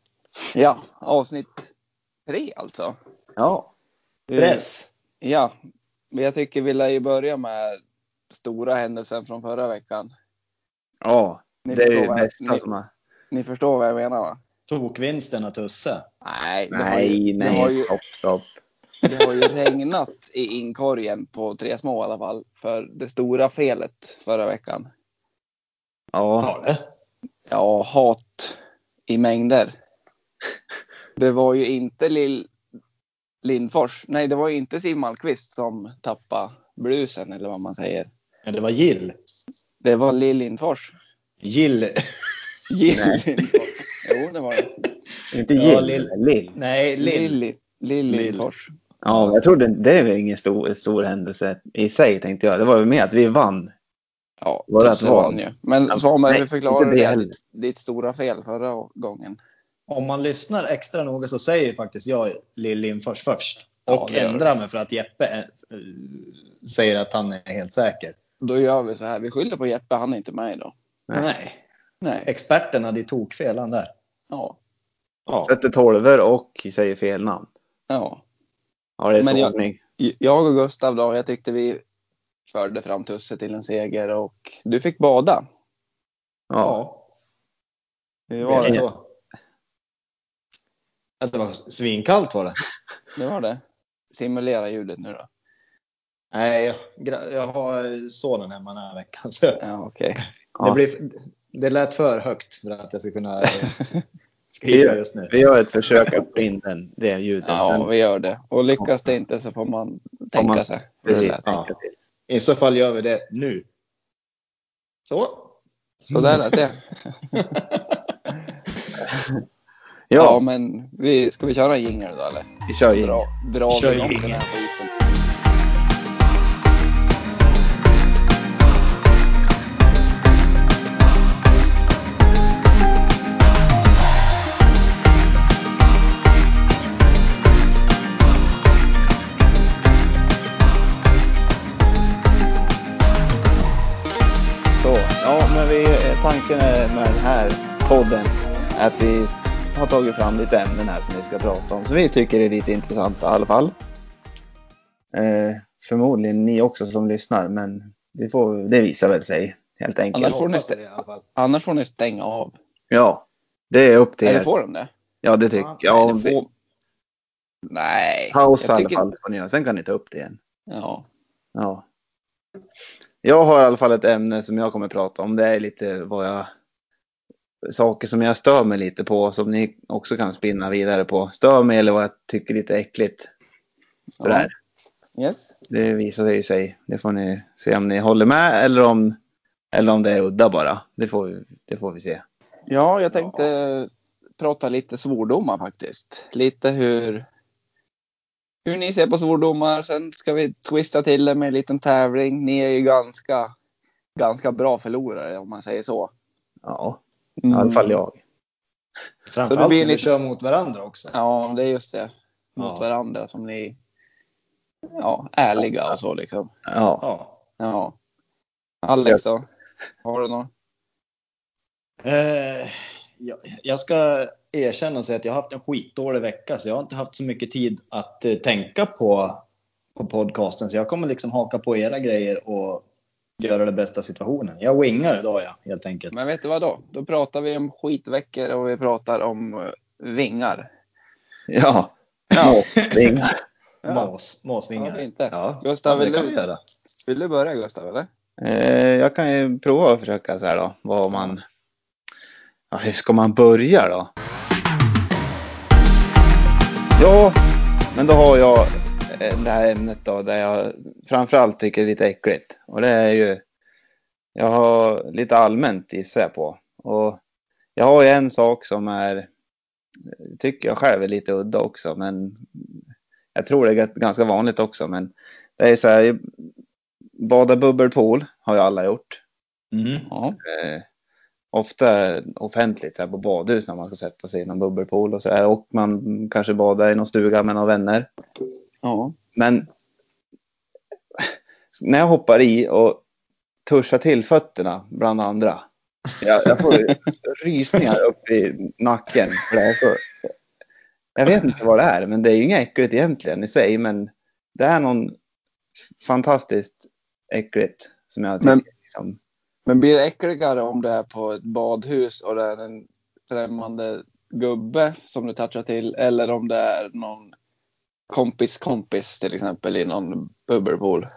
Ja, avsnitt tre alltså. Ja, Eh, press. Ja, men jag tycker vi lär ju börja med stora händelsen från förra veckan. Ja, Ni det är förstår ju vad- nästa ni- som är... Ni förstår vad jag menar va? Tokvinsten och Tusse. Nej, det har ju, Nej, Det har nej, ju, stopp, stopp. det har ju regnat i inkorgen på tre små i alla fall för det stora felet förra veckan. Ja, det? Ja, hat i mängder. Det var ju inte Lill Lindfors, nej det var ju inte Siw Malmkvist som tappade blusen eller vad man säger. Men det var Gill. Det var Lill Lindfors. Gill. Jill Lindfors. Jo, det var det. inte Ja, Jill, Lill. men Lill. Nej, Lill. Lill, Lill Lill. Lindfors. Ja, jag trodde det var ingen stor, stor händelse i sig tänkte jag. Det var ju mer att vi vann. Ja, Var det att Tusse det var? vann ju. Men Ja, Samuel, nej, vi förklarade inte det det heller. ditt, ditt stora fel förra gången. Om man lyssnar extra noga så säger faktiskt jag Lill Lindfors först. Ja, Och det gör ändrar mig för att Jeppe eh, säger att han är helt säker. Då gör vi så här, vi skyller på Jeppe, han är inte med idag. Nej. Nej. Nej, Experten hade ju tokfel han där. ja. Ja. Sätter tolvor och säger fel namn. ja. Ja, det är Men jag- sågning. Jag och Gustav då, jag tyckte vi förde fram Tusse till en seger och du fick bada. Ja. Det Det var var det det. så. Ja, Det var svinkallt var det. det, var det. Simulera ljudet nu då. Nej, jag, gra- jag har sonen hemma den här veckan. Så. Ja, okej. Ja. Det, blir, det lät för högt för att jag ska kunna eh, skriva just nu. Vi gör ett försök att få in den, det ljudet. Ja, men- vi gör det. Och lyckas det inte så får man tänka man- sig. hur det Precis. lät. Ja. I så fall gör vi det nu. Så. Så där lät det. Ja, ja, men vi, ska vi köra en jingle då eller? vi kör ju. Dra, dra Kör igång jingle. den här skiten. Så, ja, men vi, eh, tanken är med den här podden är att vi har tagit fram lite ämnen här som vi ska prata om, som vi tycker är lite intressanta i alla fall. Eh, förmodligen ni också som lyssnar, men vi får, det visar väl sig helt Annars enkelt. får ni hoppas se. det i alla fall. Annars får ni stänga av. Ja, det är upp till Eller er. får de det? Ja, det tycker Nej, jag. det får... Nej. Paus i jag alla tycker- fall får ni göra, sen kan ni ta upp det igen. Ja. Ja. Jag har i alla fall ett ämne som jag kommer prata om. Det är lite vad jag... Saker som jag stör mig lite på, som ni också kan spinna vidare på. Stör mig eller vad jag tycker är lite äckligt. Sådär. Yes. Det visar sig ju sig. Det får ni se om ni håller med eller om, eller om det är udda bara. Det får, vi- det får vi se. Ja, jag tänkte prata lite svordomar faktiskt. Lite hur, hur ni ser på svordomar. Sen ska vi twista till det med en liten tävling. Ni är ju ganska, ganska bra förlorare om man säger så. Ja, i alla fall jag. Så det Framförallt blir när vi lite- kör mot varandra också. Ja, det är just det. Mot Ja. varandra som ni ja, ärliga och så liksom. Ja. Ja. Ja. Alex då? Har du något? Eh, jag, jag ska erkänna och säga att jag har haft en skitdålig vecka, så jag har inte haft så mycket tid att eh, tänka på, på podcasten. Så jag kommer liksom haka på era grejer och göra det bästa av situationen. Jag wingar idag, ja, helt enkelt. Men vet du vad då? Då pratar vi om skitveckor och vi pratar om eh, vingar. Ja. Ja. Måsvingar. Mås, Ja, det måsvingar. är inte. Ja, Gustav, vill det kan vi du, göra. vill du börja Gustav? Eller? Eh, jag kan ju prova att försöka så här då. Vad man... Ja, hur ska man börja då? Ja, men då har jag eh, det här ämnet då där jag framförallt tycker det är lite äckligt. Och det är ju... Jag har lite allmänt gissar jag på. Och jag har ju en sak som är... Tycker jag själv är lite udda också, men... Jag tror det är ganska vanligt också, men... Det är så här, Bada bubbelpool har ju alla gjort. Mm. Ja. Eh, ofta offentligt så här på badhus när man ska sätta sig i någon bubbelpool och så här. Och man kanske badar i någon stuga med några vänner. ja. Men när jag hoppar i och tuschar till fötterna bland andra. Jag, jag får rysningar upp i nacken. För det här är så, jag vet inte vad det är, men det är ju inget äckligt egentligen i sig. Men det är någon fantastiskt äckligt som jag tycker. Men- liksom. Men blir det äckligare om det är på ett badhus och det är en främmande gubbe som du touchar till eller om det är någon kompis kompis till exempel i någon bubbelpool?